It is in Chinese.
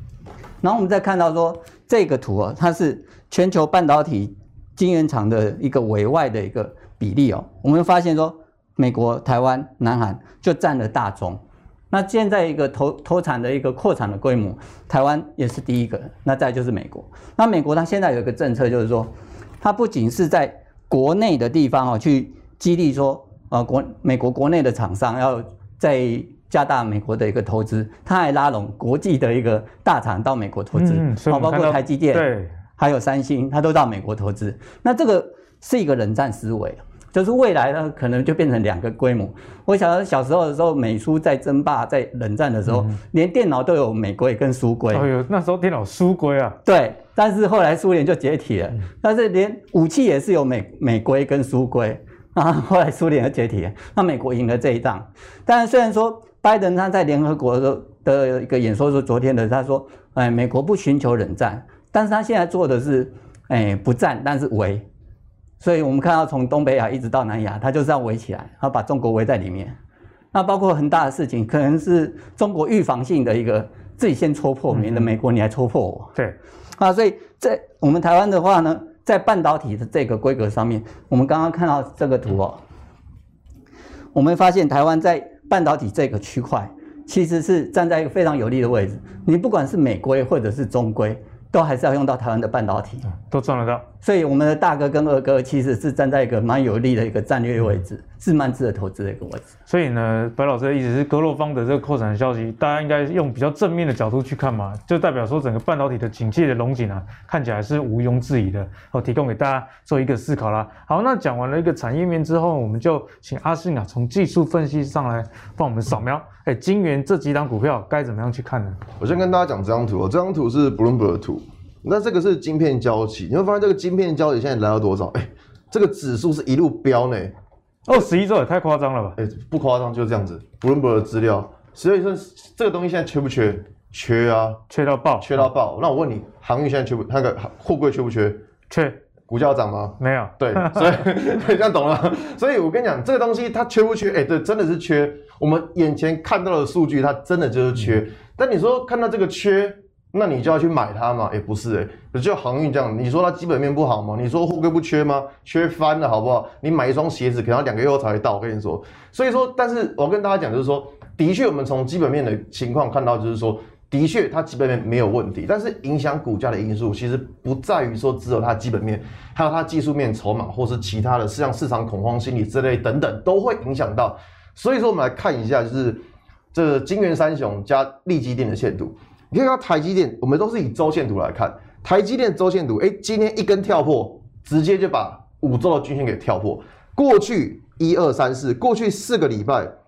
然后我们再看到说这个图啊，它是全球半导体晶圆厂的一个委外的一个比例哦，我们发现说美国、台湾、南韩就占了大宗。那现在一个投投产的一个扩产的规模，台湾也是第一个，那再就是美国。那美国它现在有一个政策，就是说，它不仅是在国内的地方哦，去激励说，呃，国美国国内的厂商要再加大美国的一个投资，它还拉拢国际的一个大厂到美国投资，嗯，包括台积电，对，还有三星，它都到美国投资。那这个是一个冷战思维。就是未来呢，可能就变成两个规模。我小小时候的时候，美苏在争霸，在冷战的时候，嗯、连电脑都有美规跟苏规。哎呦，那时候电脑苏规啊。对，但是后来苏联就解体了。嗯、但是连武器也是有美美规跟苏规啊。后来苏联就解体了，那美国赢了这一仗。但是虽然说拜登他在联合国的的一个演说是昨天的，他说，哎，美国不寻求冷战，但是他现在做的是，哎，不战，但是围。所以我们看到从东北亚一直到南亚，它就是要围起来，然后把中国围在里面。那包括很大的事情，可能是中国预防性的一个自己先戳破，免得美国你来戳破我。对，啊，所以在我们台湾的话呢，在半导体的这个规格上面，我们刚刚看到这个图哦，我们发现台湾在半导体这个区块其实是站在一个非常有利的位置。你不管是美规或者是中规。都还是要用到台湾的半导体，都赚得到。所以我们的大哥跟二哥其实是站在一个蛮有利的一个战略位置，是蛮值得投资的一个位置。所以呢，白老师的意思是，格罗方的这个扩产消息，大家应该用比较正面的角度去看嘛，就代表说整个半导体的景气的龙井啊，看起来是毋庸置疑的。我，提供给大家做一个思考啦。好，那讲完了一个产业面之后，我们就请阿信啊，从技术分析上来帮我们扫描。哎，晶圆这几档股票该怎么样去看呢？我先跟大家讲这张图哦，这张图是 Bloomberg 的图。那这个是晶片交期，你会发现这个晶片交期现在来到多少？哎，这个指数是一路飙呢。二十一周也太夸张了吧？哎，不夸张，就是这样子。Bloomberg 的资料，所以说这个东西现在缺不缺？缺啊，缺到爆，缺到爆。那我问你，航运现在缺不？那个货柜缺不缺？缺。股价要涨吗？没有。对，所以这样懂了。所以我跟你讲，这个东西它缺不缺？哎，对，真的是缺。我们眼前看到的数据，它真的就是缺。嗯、但你说看到这个缺？那你就要去买它嘛？也不是哎、就航运这样，你说它基本面不好吗？你说货柜不缺吗？缺翻了好不好？你买一双鞋子，可能要两个月后才会到。我跟你说，所以说，但是我跟大家讲，就是说，的确我们从基本面的情况看到，就是说，的确它基本面没有问题，但是影响股价的因素其实不在于说只有它基本面，还有它技术面、筹码或是其他的，像市场恐慌心理之类等等，都会影响到。所以说，我们来看一下，就是这个晶圆三雄加利基电的线度。你看到台积电，我们都是以周线图来看。台积电周线图，哎，今天一根跳破，直接就把五周的均线给跳破。过去一二三四，过去四个礼拜，